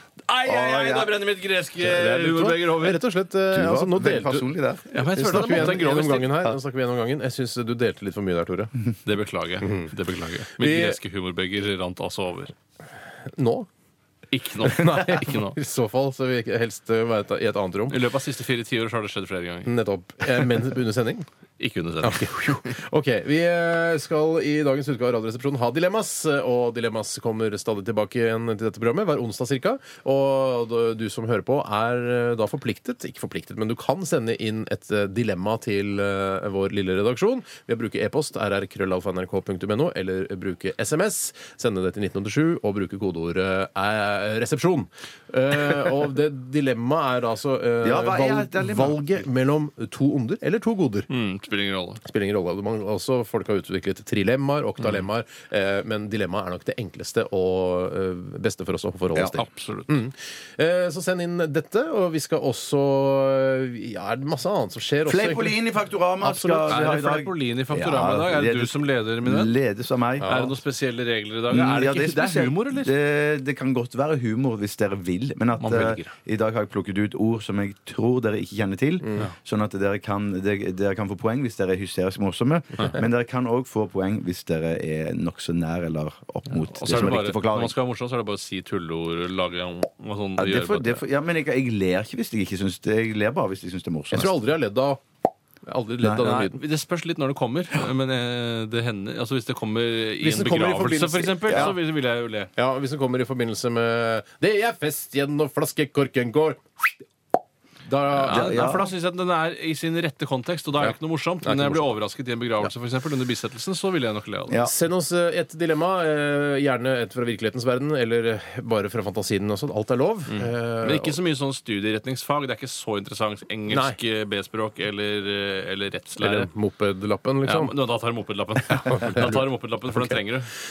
Ai, ai, ai, da brenner mitt greske Eh, humorbeger over. Rett og slett eh, Du var altså, Nå veldig delte personlig der. Ja, men jeg føler at Snakker vi det igjen måtte en gjennom grovis til. gangen her? Nå snakker vi gjennom gangen. Jeg syns du delte litt for mye der, Tore. Det beklager jeg. Det beklager jeg. Mitt Vi- greske humorbeger rant altså over. Nå? Ikke nå. Ikke nå. I så fall så vil jeg helst eh, være i et annet rom. I løpet av de siste fire tiår så har det skjedd flere ganger. Nettopp. Eh, Men under sending? Ikke under sending. OK. Vi eh, skal i dagens utgave av Radioresepsjonen ha dilemmas. eh, Og dilemmas kommer stadig tilbake igjen til dette programmet, hver onsdag ca. Og du som hører på, er eh, da forpliktet Ikke forpliktet, men du kan sende inn et eh, dilemma til eh, vår lille redaksjon ved å bruke e-post rrkrøllalfa.nrk.no eller bruke SMS. Sende det til 1987 og bruke kodeordet eh, 'resepsjon'. Eh, og det dilemmaet er altså eh, Ja, hva er valg, dilemma? valget mellom to onder eller to goder Mm, spiller ingen rolle. spiller ingen rolle. Man, også, folk har utviklet trilemmaer, oktalemmaer, eh, men dilemmaet er nok det enkleste og eh, beste for oss å forholde oss til. Absolutt. Mm. Eh, så send inn dette, og vi skal også eh, Ja, det er masse annet som skjer også. egentlig. Fleipolini Faktorama skal Absolutt. vi Er ha det i dag. Fleipolini Faktorama i dag? Er Ja, det du som leder, min venn? Ledes av meg. Er det noen spesielle regler i dag? Er det Ja, ikke Mm, det er spesielt. humor, eller? Det, det kan godt være humor hvis dere vil, men at Man velger. eh, i dag har jeg plukket ut ord som jeg tror dere ikke kjenner til. Mm. Sånn at dere kan, dere, dere kan få poeng hvis dere er hysterisk morsomme, men dere kan òg få poeng hvis dere er nokså nær eller opp mot Og det så er som det er bare, riktig når man forklaring. skal være morsom, så er det bare å si tulleord, lage om og sånn. Ja, gjøre det får- bare det får- ja, men jeg, jeg ler ikke hvis jeg ikke syns det. Jeg ler bare hvis jeg syns det er Jeg morsomt. tror aldri jeg har ledd av jeg har aldri ledd av den lyden. Nei, det spørs litt når det kommer. Men eh, det hender altså Hvis det kommer i Hvis en det kommer i begravelse, forbindelse- for eksempel, Ja. så vil vil jeg jo le. Ja, Hvis den kommer i forbindelse med 'Det er fest igjen når flaskekorken går' da, Ja, ja. For da syns jeg at den er i sin rette kontekst, og da er det ikke noe morsomt. Men når jeg blir overrasket i en begravelse, for eksempel, under bisettelsen, så vil jeg nok le av det. Ja. Send oss eh, et dilemma, eh, gjerne et fra virkelighetens verden, eller eh, bare fra fantasien også. Alt er lov. Eh, Mm. Men ikke så mye sånn studieretningsfag. Det er ikke så interessant. Engelsk, eh, B-språk eller, eh, eller rettslære. Eller mopedlappen, Ja, liksom. men da tar jeg mopedlappen. Da tar jeg mopedlappen, For den trenger du.